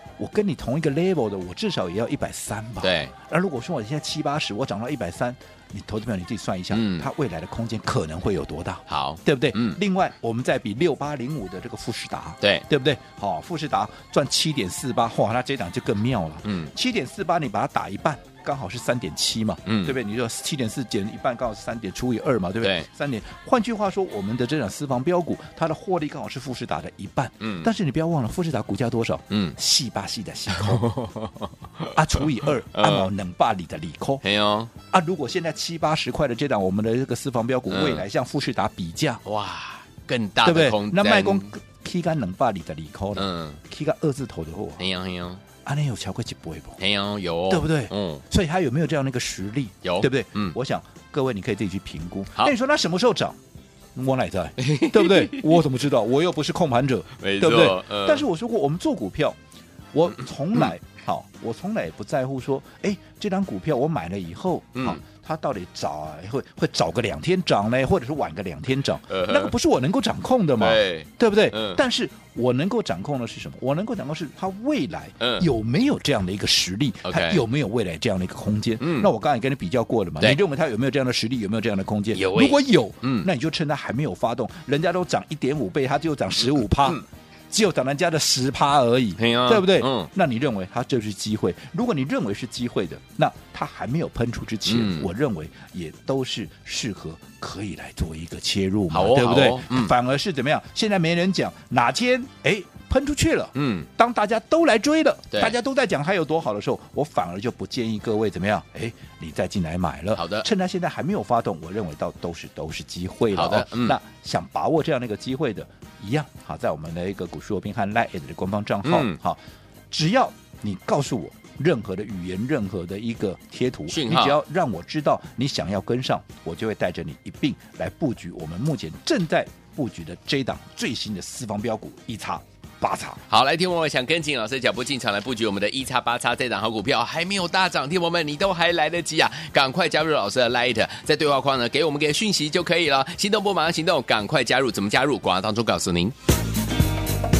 我跟你同一个 level 的，我至少也要一百三吧。。对，而如果说我现在七八十，我涨到一百三，你投资朋友你自己算一下嗯，它未来的空间可能会有多大？好，对不对？嗯另外，我们再比六八零五的这个富士达，对对不对？好、富士达赚七点四八，哇，那这一档就更妙了。嗯七点四八你把它打一半，刚好是三点七嘛，嗯对不对？你就七点四减一半，刚好是三点除以二嘛，对不对对？三点，换句话说，我们的这档私房标股，它的获利刚好是富士达的一半。嗯但是你不要忘了，富士达股价多少？嗯，细巴细的细扣 啊，除以二，嗯按照能把你的里扣。嘿哦，啊，如果现在七八十块的这档我们的这个私房标股，嗯未来向富士达比价，哇，更大对不的对空？间，那卖工 K 干能把你的理科了嗯， ，K 干二字头的货啊，嘿呦嘿呦啊，那有瞧过几波不？嘿呦，有哦，对不对嗯，所以它有没有这样的一个实力？有对不对？嗯我想各位你可以自己去评估。好那你说那什么时候涨？我 哪在？对不对？我怎么知道？我又不是控盘者，没对错不对嗯？但是我说过，我们做股票，我从来好，我从来也不在乎说，哎，这张股票我买了以后，嗯好，它到底早啊会会早个两天涨呢，或者是晚个两天涨，呃呵那个不是我能够掌控的嘛？对，对不对？嗯但是我能够掌控的是什么？我能够掌控是它未来嗯有没有这样的一个实力， OK 它有没有未来这样的一个空间？嗯那我刚才跟你比较过了嘛，你对认为它有没有这样的实力，有没有这样的空间？有欸如果有，嗯那你就趁它还没有发动，人家都涨一点五倍，它只有涨十五趴。只有涨人家的十趴而已，嗯嘿啊对不对？嗯那你认为它就是机会？如果你认为是机会的，那它还没有喷出之前，嗯我认为也都是适合可以来做一个切入嘛，好哦对不对？好哦嗯反而是怎么样？现在没人讲，哪天哎喷出去了。嗯，当大家都来追了，对大家都在讲它有多好的时候，我反而就不建议各位怎么样？哎，你再进来买了。好的趁它现在还没有发动，我认为到都是都是机会了、哦。好的嗯那想把握这样的一个机会的，一样好，在我们的一个股市罗宾汉 Line 的官方账号，嗯好，只要你告诉我。任何的语言，任何的一个贴图，讯你号只要让我知道你想要跟上，我就会带着你一并来布局我们目前正在布局的这一档最新的私房标股一叉八叉。好，来，天王们想跟紧老师的脚步进场来布局我们的一叉八叉这档好股票，还没有大涨，天王们你都还来得及啊！赶快加入老师的 Light，在对话框呢给我们个讯息就可以了。心动不马上行动，赶快加入，怎么加入？广告当中告诉您。